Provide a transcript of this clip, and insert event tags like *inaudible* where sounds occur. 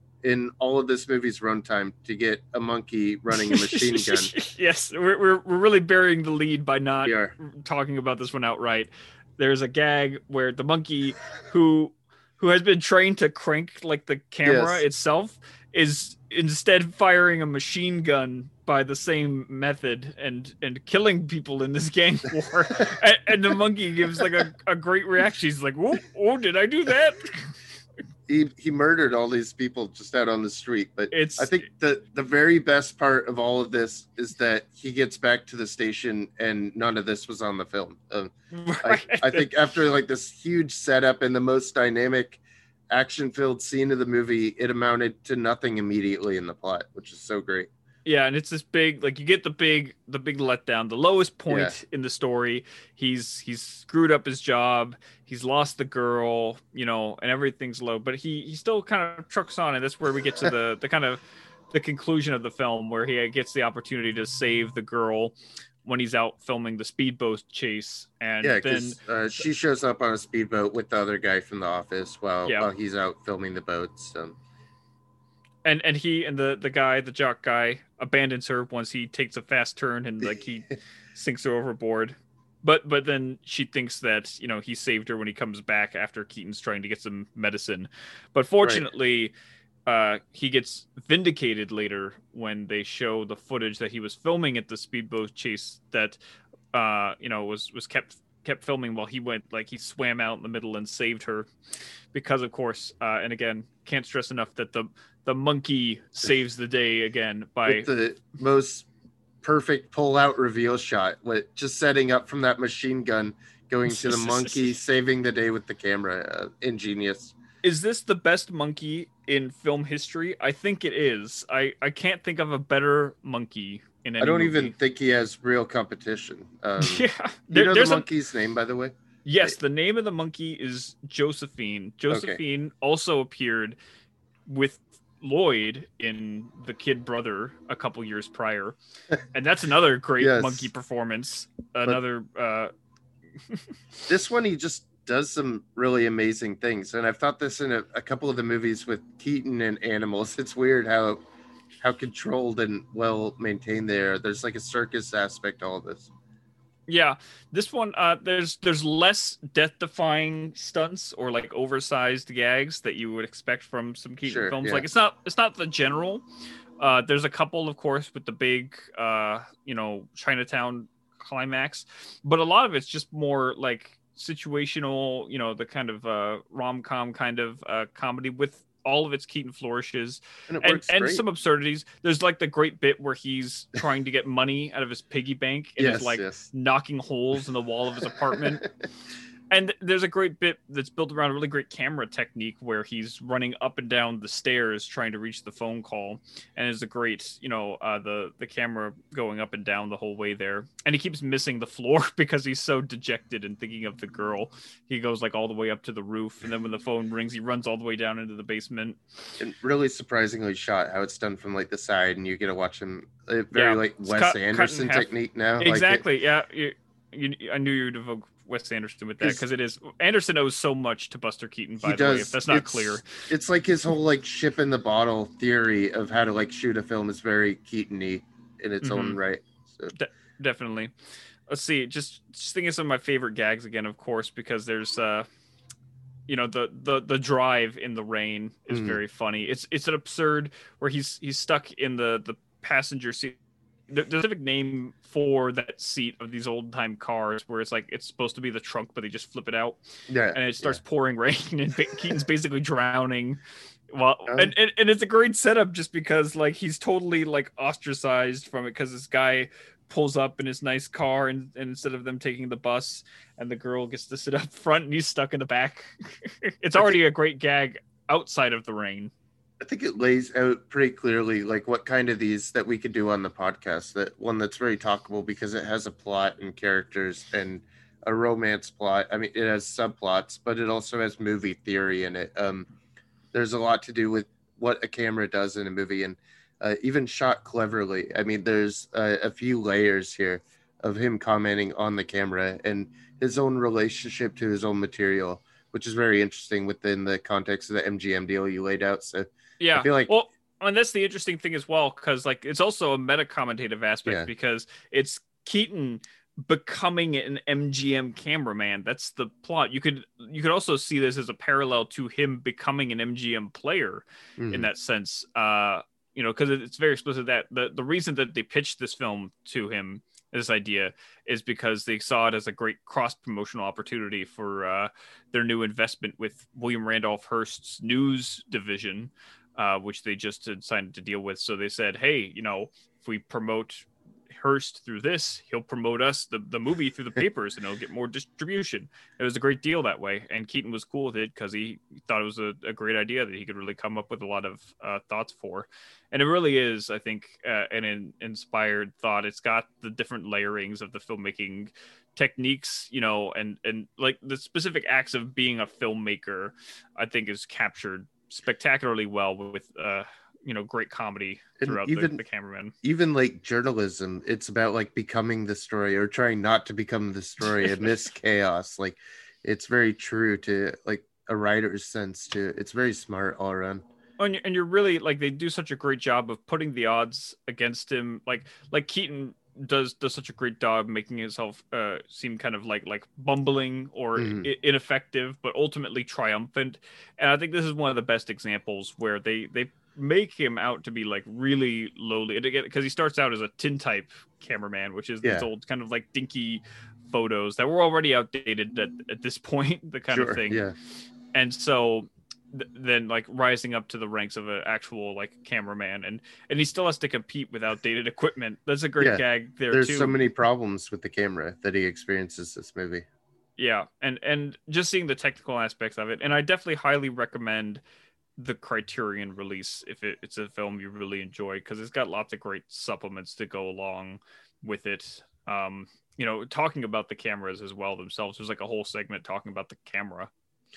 in all of this movie's runtime to get a monkey running a *laughs* machine gun. yes we're, we're, we're really burying the lead by not talking about this one outright there's a gag where the monkey who who has been trained to crank like the camera Yes. itself, is instead firing a machine gun by the same method and and killing people in this gang *laughs* war. and, and the monkey gives like a, a great reaction. He's like, "Whoa, oh, did I do that?" He he murdered all these people just out on the street. But It's I think the the very best part of all of this is that he gets back to the station and none of this was on the film. Um, I, I think after like this huge setup and the most dynamic action filled scene of the movie, it amounted to nothing immediately in the plot, which is so great. Yeah, and it's this big like you get the big the big letdown, the lowest point Yeah. in the story. He's he's screwed up his job, he's lost the girl, you know, and everything's low, but he he still kind of trucks on and that's where we get to the *laughs* the kind of the conclusion of the film where he gets the opportunity to save the girl when he's out filming the speedboat chase and Yeah, then because uh, she shows up on a speedboat with the other guy from the office while Yeah. while he's out filming the boats. Um, and and he and the the guy, the jock guy abandons her once he takes a fast turn and like he *laughs* sinks her overboard. But but then she thinks that you know he saved her when he comes back after Keaton's trying to get some medicine. But fortunately, uh, he gets vindicated later when they show the footage that he was filming at the speedboat chase that uh, you know was was kept kept filming while he went like he swam out in the middle and saved her because of course uh, and again can't stress enough that the the monkey saves the day again by with the most perfect pull out reveal shot with just setting up from that machine gun going to the *laughs* monkey saving the day with the camera uh, ingenious is this the best monkey in film history? I think it is. I I can't think of a better monkey in any i don't movie. even think he has real competition um, *laughs* yeah, you there- know the there's a monkey's name by the way yes. The name of the monkey is Josephine. Josephine also appeared with Lloyd in The Kid Brother a couple years prior, *laughs* and that's another great Yes. monkey performance. Another uh, *laughs* this one he just does some really amazing things. And i've thought this in a, a couple of the movies with keaton and animals. It's weird how how controlled and well maintained they are. There's like a circus aspect to all this Yeah, this one uh there's there's less death-defying stunts or like oversized gags that you would expect from some Keaton Sure, films. yeah. Like it's not it's not the general. Uh there's a couple of course with the big uh you know Chinatown climax, but a lot of it's just more like situational, you know, the kind of uh rom-com kind of uh comedy with all of its Keaton flourishes and and, and some absurdities. There's like the great bit where he's *laughs* trying to get money out of his piggy bank and yes is like yes knocking holes in the wall of his apartment. *laughs* and there's a great bit that's built around a really great camera technique where he's running up and down the stairs trying to reach the phone call. And there's a great you know uh, the the camera going up and down the whole way there. And he keeps missing the floor *laughs* because he's so dejected and thinking of the girl. He goes like all the way up to the roof. And then when the phone rings he runs all the way down into the basement. And really surprisingly shot how it's done from like the side. And you get to watch him uh, very Yeah, like wes cut- cut anderson half. technique now. Like, it- exactly. Yeah. You, you, i knew you'd evoke wes anderson with that 'Cause- because it is anderson owes so much to buster keaton by he the way if that's not it's- clear. it's like his whole like ship in the bottle theory of how to like shoot a film is very keaton-y in its own Mhm. right so. Definitely. Let's see just just thinking of some of my favorite gags again of course because there's uh you know the the the drive in the rain is Mhm. very funny. It's it's an absurd where he's he's stuck in the the passenger seat A specific name for that seat of these old time cars where it's like it's supposed to be the trunk but they just flip it out. Yeah and it starts pouring *laughs* rain and keaton's basically drowning well Um, and, and, and it's a great setup just because like he's totally like ostracized from it because this guy pulls up in his nice car and, and instead of them taking the bus and the girl gets to sit up front and he's stuck in the back. *laughs* It's already a great gag outside of the rain I think it lays out pretty clearly like what kind of these that we could do on the podcast. That one that's very talkable because it has a plot and characters and a romance plot. I mean, it has subplots, but it also has movie theory in it. Um, there's a lot to do with what a camera does in a movie, and uh, even shot cleverly. I mean, there's uh, a few layers here of him commenting on the camera and his own relationship to his own material, which is very interesting within the context of the MGM deal you laid out. So. Yeah I feel like- well and that's the interesting thing as well because like it's also a meta commentative aspect Yeah. because it's keaton becoming an MGM cameraman. That's the plot. You could you could also see this as a parallel to him becoming an MGM player mm. in that sense. Uh, you know, because it's very explicit that the the reason that they pitched this film to him this idea is because they saw it as a great cross promotional opportunity for uh, their new investment with William Randolph Hearst's news division, uh, which they just decided to deal with. So they said, hey, you know, if we promote Hearst through this, he'll promote us the, the movie through the *laughs* papers and it'll get more distribution. It was a great deal that way. And Keaton was cool with it because he thought it was a, a, great idea that he could really come up with a lot of uh, thoughts for. And it really is, I think, uh, an in, inspired thought. It's got the different layerings of the filmmaking techniques, you know, and, and like the specific acts of being a filmmaker, I think is captured spectacularly well with, uh, you know great comedy throughout even, the, the cameraman. even like journalism it's about like becoming the story or trying not to become the story *laughs* amidst chaos. Like it's very true to like a writer's sense to it's very smart all around. And you're, and you're really like they do such a great job of putting the odds against him. Like like keaton does does such a great job making himself uh, seem kind of like like bumbling or mm. I- ineffective, but ultimately triumphant. And I think this is one of the best examples where they they make him out to be like really lowly because he starts out as a tin tintype cameraman which is yeah. these old kind of like dinky photos that were already outdated at, at this point *laughs* the kind sure, of thing yeah and so th- then like rising up to the ranks of an actual like cameraman and and he still has to compete with outdated equipment that's a great yeah. gag there there's too. so many problems with the camera that he experiences this movie yeah and and just seeing the technical aspects of it and i definitely highly recommend the Criterion release if it, it's a film you really enjoy because it's got lots of great supplements to go along with it. Um, you know, talking about the cameras as well themselves. There's like a whole segment talking about the camera.